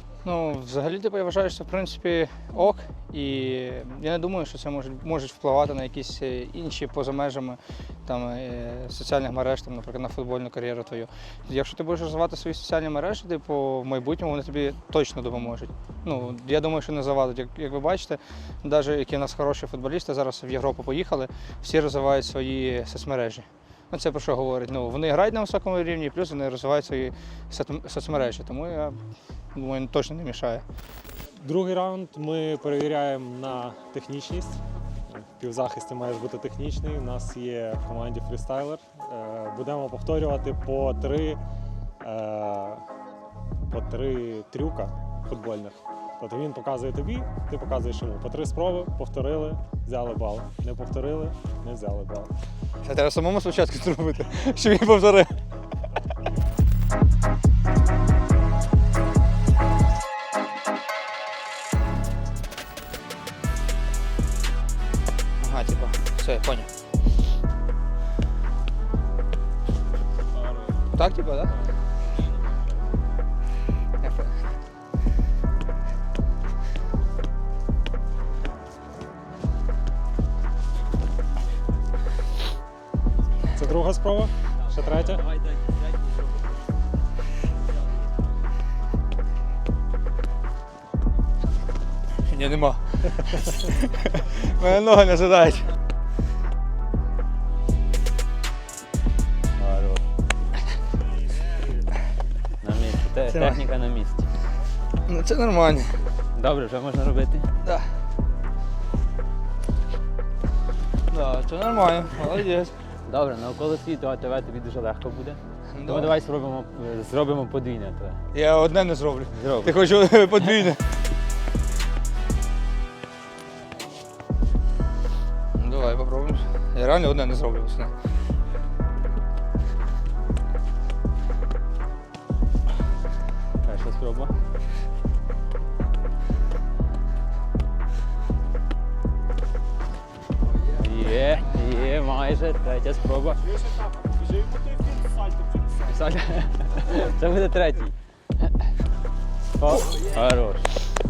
Ну, взагалі, типу, я вважаю, що в принципі ок. І я не думаю, що це може, можуть впливати на якісь е, інші поза межами там, е, соціальних мереж, там, наприклад, на футбольну кар'єру твою. Якщо ти будеш розвивати свої соціальні мережі, типу, в майбутньому вони тобі точно допоможуть. Ну, я думаю, що не завадить. Як, як ви бачите, навіть які у нас хороші футболісти зараз в Європу поїхали, всі розвивають свої соцмережі. Ну, це про що говорить? Ну, вони грають на високому рівні, плюс вони розвивають свої соцмережі. Тому я думаю, точно не мішає. Другий раунд ми перевіряємо на технічність. Півзахисті має бути технічний. У нас є в команді фрістайлер. Е, Будемо повторювати по три, е, по три трюка футбольних. Тобто він показує тобі, ти показуєш йому. По три спроби, повторили, взяли бал. Не повторили, не взяли бал. Це треба самому спочатку зробити, щоб він повторив. Ага, типа, все, я понял. Так, типа, да? Мене ноги не задають. На місці. Те- Це Техніка на місці. Ну це нормально. Добре, вже можна робити. Да. Да, це нормально, молодець. Добре, навколо світу АТВ тобі дуже легко буде. Тому давай спробуємо, е, зробимо подвійне АТВ. Я одне не зроблю. Зробимо. Ти хочу подвійне. правильно одне не зроблю. Все. Перша спроба. Є, є, майже третя спроба. Це буде третій. О, Хорош.